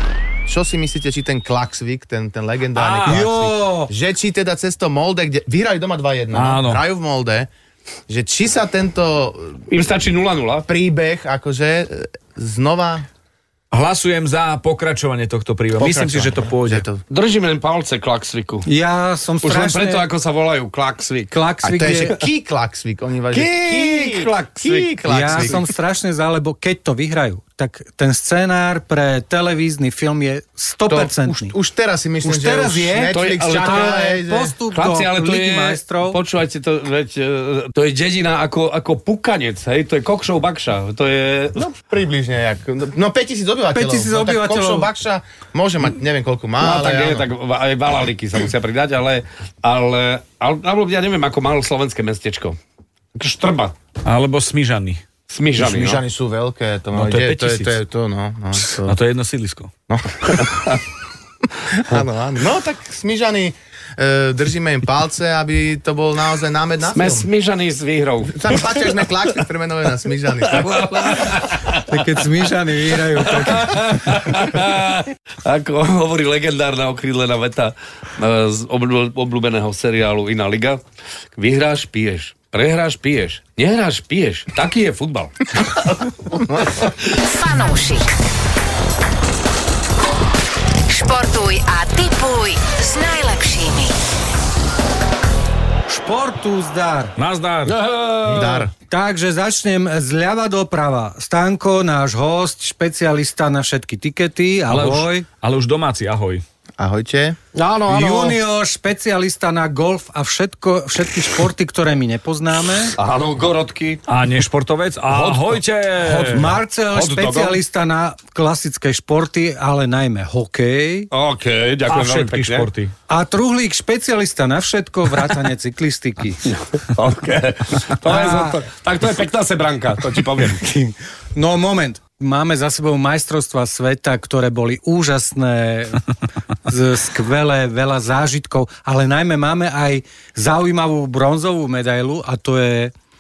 Čo si myslíte, či ten Klaxvik, ten, ten legendárny Klaxvik, že či teda cez to Molde, kde vyhrali doma 2-1, Áno. hrajú v Molde, že či sa tento Im stačí 0-0. príbeh akože e, znova... Hlasujem za pokračovanie tohto príbehu. Myslím si, že to Že pôjde. to, Držíme len palce Klaxviku. Ja som Už len strašne... preto, ako sa volajú a Klaxvik. Klaxvik to je, je... že ký Klaxvik, oni vás... Ký Klaxvik. Ja som strašne za, lebo keď to vyhrajú, tak ten scenár pre televízny film je 100%. už, už teraz si myslím, že Už teraz už to je, je- Netflix ale čaká, to je hej, že... postup Chlapci, do ale to Ligy je, majstrov. počúvajte to, veď, e, to je dedina ako, ako pukanec, hej, to je kokšov bakša, to je... No približne, jak, no 5000 obyvateľov. 5000 no, tak obyvateľov. Kopšov Bakša môže mať, neviem koľko No, má, ale tak nie, áno. tak va- aj valaliky sa musia pridať, ale, ale, ale, ale ja neviem, ako malo slovenské mestečko. Štrba. Alebo Smyžany. Smyžany, no. Myžany sú veľké, to, no, to je to, je, 5000. to, je, to, no, no, to, A to je jedno sídlisko. Áno, áno. No tak smyžaní, e, držíme im palce, aby to bol naozaj námed na Sme film. smyžaní s výhrou. Tam páči, ak sme klak, tak premenové na smyžaní. Tak keď Smížany vyhrajú, tak... Ako hovorí legendárna okrídlená veta e, z obľú- obľúbeného seriálu Iná liga. Vyhráš, piješ. Prehráš, piješ. Nehráš, piješ. Taký je futbal. Fanúšik. Športuj a tipuj s najlepšími. Športu zdar. No. Nazdar. Dar. Takže začnem zľava doprava. Stanko, náš host, špecialista na všetky tikety. Ale už, Ahoj. ale už domáci, ahoj. Ahojte. Áno, Junior, špecialista na golf a všetko, všetky športy, ktoré my nepoznáme. Áno, gorodky. A nešportovec. Ahojte. Eh, Marcel, Hot dogom. špecialista na klasické športy, ale najmä hokej. OK, A ďakujem veľmi všetky pekne. športy. A Truhlík, špecialista na všetko, vrátane cyklistiky. No, OK. To je, A- za to, tak to je pekná sebranka, to ti poviem. No moment, máme za sebou majstrovstva sveta, ktoré boli úžasné, z- skvelé, veľa zážitkov, ale najmä máme aj zaujímavú bronzovú medailu a to je